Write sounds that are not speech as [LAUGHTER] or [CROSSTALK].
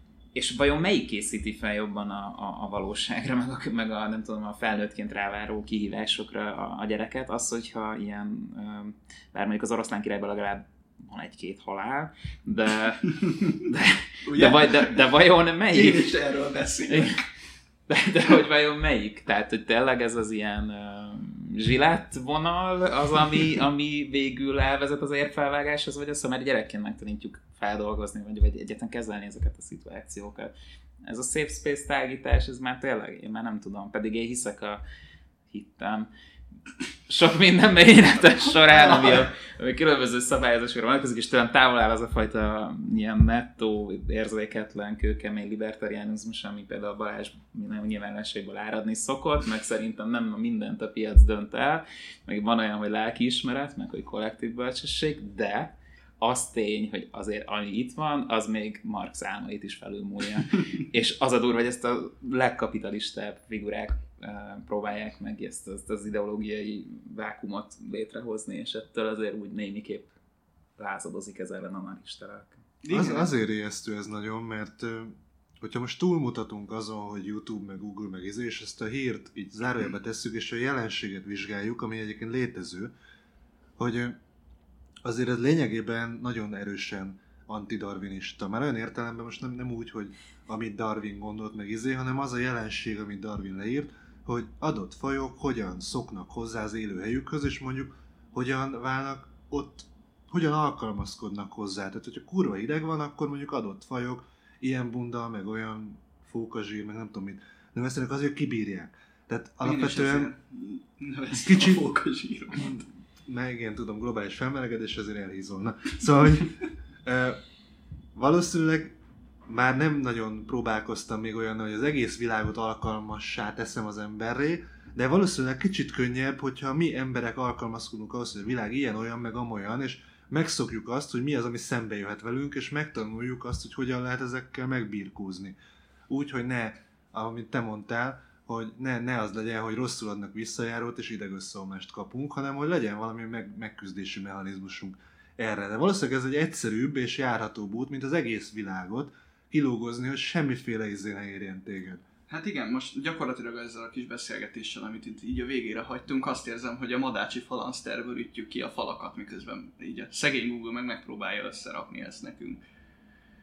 És vajon melyik készíti fel jobban a, a, a valóságra, meg a, meg a, nem tudom, a felnőttként ráváró kihívásokra a, a gyereket? Az, hogyha ilyen, bár mondjuk az oroszlán királyban legalább van egy-két halál, de, de, [LAUGHS] de, vaj, de, de vajon Én melyik? is erről beszélek. [LAUGHS] De, de hogy vajon melyik? Tehát, hogy tényleg ez az ilyen uh, zsilett vonal az, ami, ami végül elvezet az érfelvágáshoz, vagy az, mert gyerekként megtanítjuk feldolgozni, vagy, vagy egyetlen kezelni ezeket a szituációkat. Ez a safe space tágítás, ez már tényleg, én már nem tudom, pedig én hiszek a hittem sok mindenben életes során, ami, a, [LAUGHS] ami különböző szabályozásokra vonatkozik, és tőlem távol áll az a fajta ilyen nettó, érzéketlen, kőkemény libertariánizmus, ami például Balázs minden nyilvánosságból áradni szokott, meg szerintem nem mindent a piac dönt el, meg van olyan, hogy lelkiismeret, meg hogy kollektív bölcsesség, de az tény, hogy azért ami itt van, az még Marx álmait is felülmúlja. [LAUGHS] és az a durva, hogy ezt a legkapitalistább figurák próbálják meg ezt, ezt az ideológiai vákumot létrehozni, és ettől azért úgy némiképp lázadozik ez ellen a narista lelke. Az, azért ijesztő ez nagyon, mert hogyha most túlmutatunk azon, hogy YouTube, meg Google, meg izé, és ezt a hírt így zárójelbe tesszük, és a jelenséget vizsgáljuk, ami egyébként létező, hogy azért ez lényegében nagyon erősen antidarwinista. Már olyan értelemben most nem, nem úgy, hogy amit Darwin gondolt meg izé, hanem az a jelenség, amit Darwin leírt, hogy adott fajok hogyan szoknak hozzá az élőhelyükhöz, és mondjuk hogyan válnak ott, hogyan alkalmazkodnak hozzá. Tehát, hogyha kurva hideg van, akkor mondjuk adott fajok, ilyen bunda, meg olyan fókazsír, meg nem tudom mit, növesztenek azért, hogy kibírják. Tehát alapvetően kicsit fókazsír. meg igen, tudom, globális felmelegedés azért elhízolna. Szóval, hogy ö, valószínűleg már nem nagyon próbálkoztam még olyan, hogy az egész világot alkalmassá teszem az emberré, de valószínűleg kicsit könnyebb, hogyha mi emberek alkalmazkodunk ahhoz, hogy a világ ilyen, olyan, meg amolyan, és megszokjuk azt, hogy mi az, ami szembe jöhet velünk, és megtanuljuk azt, hogy hogyan lehet ezekkel megbirkózni. Úgy, hogy ne, amit te mondtál, hogy ne, ne az legyen, hogy rosszul adnak visszajárót, és idegösszeomlást kapunk, hanem hogy legyen valami meg, megküzdési mechanizmusunk erre. De valószínűleg ez egy egyszerűbb és járhatóbb út, mint az egész világot kilógozni, hogy semmiféle izé ne érjen téged. Hát igen, most gyakorlatilag ezzel a kis beszélgetéssel, amit itt így a végére hagytunk, azt érzem, hogy a madácsi falanszterből ütjük ki a falakat, miközben így a szegény Google meg megpróbálja összerakni ezt nekünk.